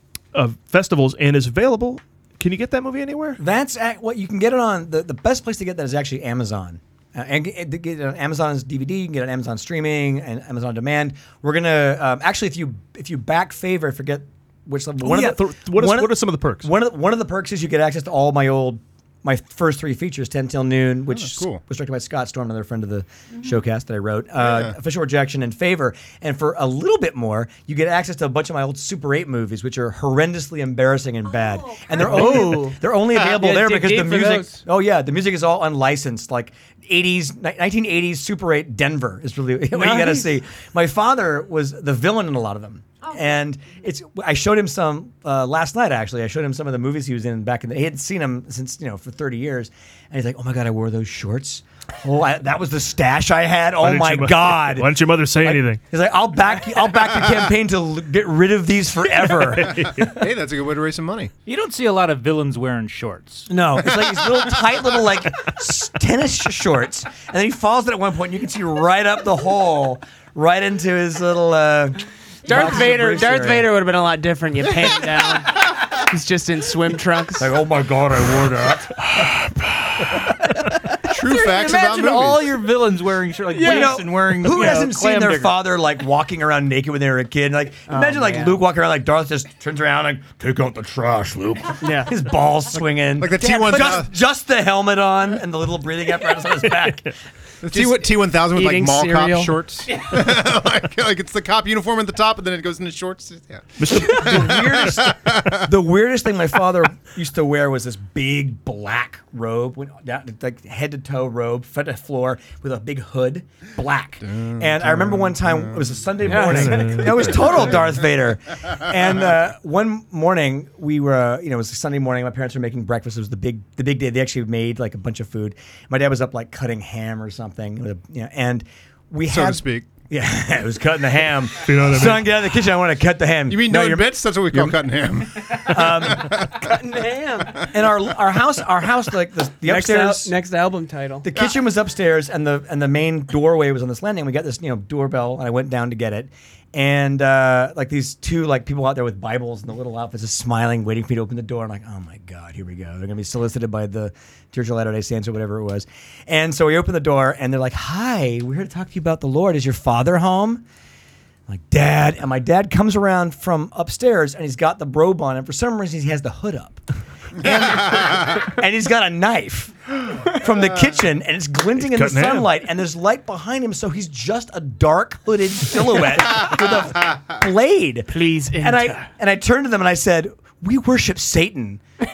of festivals and is available. Can you get that movie anywhere? That's ac what you can get it on. The, the best place to get that is actually Amazon. Uh, and get to get it on Amazon's DVD, you can get it on Amazon streaming and Amazon demand. We're gonna um, actually, if you if you back favor, I forget which level. What are the Oh, th- what is- one of- what are some of the perks? One of the, one of the perks is you get access to all my old my first three features, Ten Till Oh, Noon, which cool. was directed by Scott Storm, another friend of the Mhm. showcast that I wrote. Uh, Yeah. Official rejection and favor, and for a little bit more, you get access to a bunch of my old Super 8 movies, which are horrendously embarrassing and bad, and they're only Oh. they're only available Yeah, there dig because the deep for music. those. Oh yeah, the music is all unlicensed. Like 80s, ni- 1980s Super 8 Denver is really what you got to Nice. see. My father was the villain in a lot of them. And it's I showed him some uh, last night actually. I showed him some of the movies he was in back in the. He had seen him since you know for 30 years, and he's like, "Oh my god, I wore those shorts. Oh, I, that was the stash I had. Why Oh didn't my your mo- god." Why didn't your mother say anything? He's like, "I'll back I'll back the campaign to l- get rid of these forever." hey, that's a good way to raise some money. You don't see a lot of villains wearing shorts. No, it's like these little tight little like s- tennis sh- shorts, and then he falls in at one point, and you can see right up the hole, right into his little. Uh, Darth boxes of Vader. Bruce Darth area. Vader would have been a lot different. You paint him down. He's just in swim trunks. Like, oh my god, I wore that. True facts about Imagine movies. all your villains wearing shorts, like You know, waist and wearing. you who know, hasn't seen clam their digger. father like walking around naked when they were a kid? Like imagine like man. Luke walking around like Darth just turns around and take out the trash, Luke. Yeah. his balls swinging. Like the Dad, T1000. just, just the helmet on and the little breathing apparatus on his back. T T one thousand with like eating mall cereal. cop shorts. like, like it's the cop uniform at the top, and then it goes into shorts. Yeah. the weirdest thing my father used to wear was this big black robe, went down, like head to toe robe, foot to floor, with a big hood, black. and I remember one time it was a Sunday Yeah, morning. exactly. That was total Darth Vader. And uh, one morning we were, uh, you know, it was a Sunday morning. My parents were making breakfast. It was the big, the big day. They actually made like a bunch of food. My dad was up like cutting ham or something, with a- you know, and we So to had speak. Yeah, it was cutting the ham. You know what I mean? Son, get out of the kitchen. I want to cut the ham. You mean no, doing you're- bits? That's what we call cutting ham. and our our house our house like the, the next, upstairs al- next album title. the kitchen was upstairs and the and the main doorway was on this landing. We got this you know doorbell and I went down to get it. And uh, like these two like people out there with Bibles and the little outfits just smiling, waiting for me to open the door. I'm like, oh my god, here we go. They're gonna be solicited by the Church of Latter Day Saints or whatever it was. And so we opened the door and they're like, hi, we're here to talk to you about the Lord. Is your father home? I'm like, Dad, and my dad comes around from upstairs and he's got the robe on, and for some reason he has the hood up. and, and he's got a knife from the kitchen, and it's glinting in the Cutting ham. sunlight, and there's light behind him, so he's just a dark hooded silhouette with a blade. Please And I enter. and I turned to them and I said, "We worship Satan."